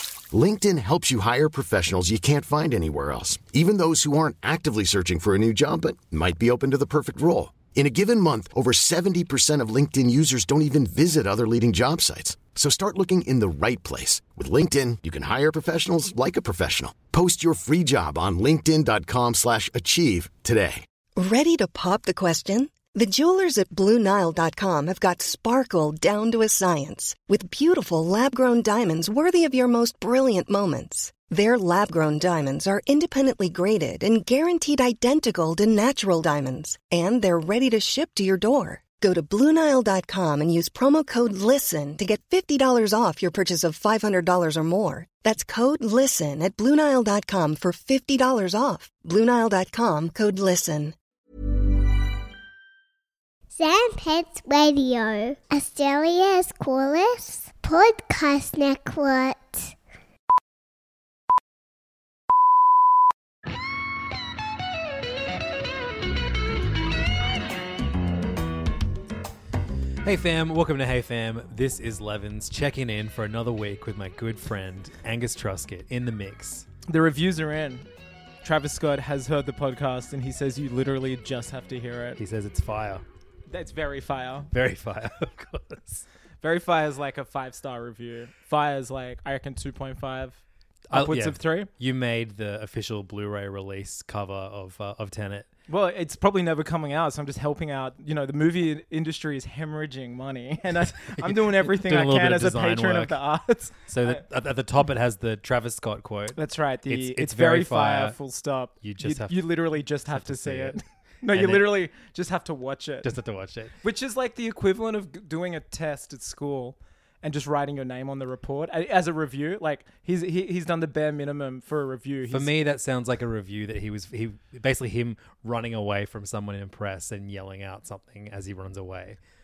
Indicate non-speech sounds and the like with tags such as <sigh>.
LinkedIn helps you hire professionals you can't find anywhere else, even those who aren't actively searching for a new job but might be open to the perfect role. In a given month, over 70% of LinkedIn users don't even visit other leading job sites. So start looking in the right place. With LinkedIn, you can hire professionals like a professional. Post your free job on linkedin.com slash achieve today. Ready to pop the question? The jewelers at BlueNile.com have got sparkle down to a science with beautiful lab-grown diamonds worthy of your most brilliant moments. Their lab-grown diamonds are independently graded and guaranteed identical to natural diamonds, and they're ready to ship to your door. Go to BlueNile.com and use promo code LISTEN to get $50 off your purchase of $500 or more. That's code LISTEN at BlueNile.com for $50 off. BlueNile.com code LISTEN. Sandpants Radio, Australia's coolest podcast network. Hey fam, welcome to Hey Fam. This is Levins checking in for another week with my good friend Angus Truscott in the mix. The reviews are in. Travis Scott has heard the podcast and he says you literally just have to hear it. He says it's fire, That's very fire. very <laughs> fire, of course. Very fire is like a five star review. Fire is like I reckon two point five, I'll- upwards yeah. of three. You made the official Blu-ray release cover of uh, of Tenet. Well, it's probably never coming out, so I'm just helping out. You know, the movie industry is hemorrhaging money, <laughs> and I, I'm doing everything Doing a little bit I can of as a design patron work. of the arts. <laughs> So that, at, at the top it has the Travis Scott quote. That's right. The, It's- it's, it's very very fire, fire. Full stop. You just you, have- you literally just have, to, see it. <laughs> no, And you it- literally just have to watch it. Just have to watch it. Which is like the equivalent of g- doing a test at school and just writing your name on the report a- as a review. Like he's he, he's done the bare minimum for a review. He's, For me, that sounds like a review that he was he basically him running away from someone in press and yelling out something as he runs away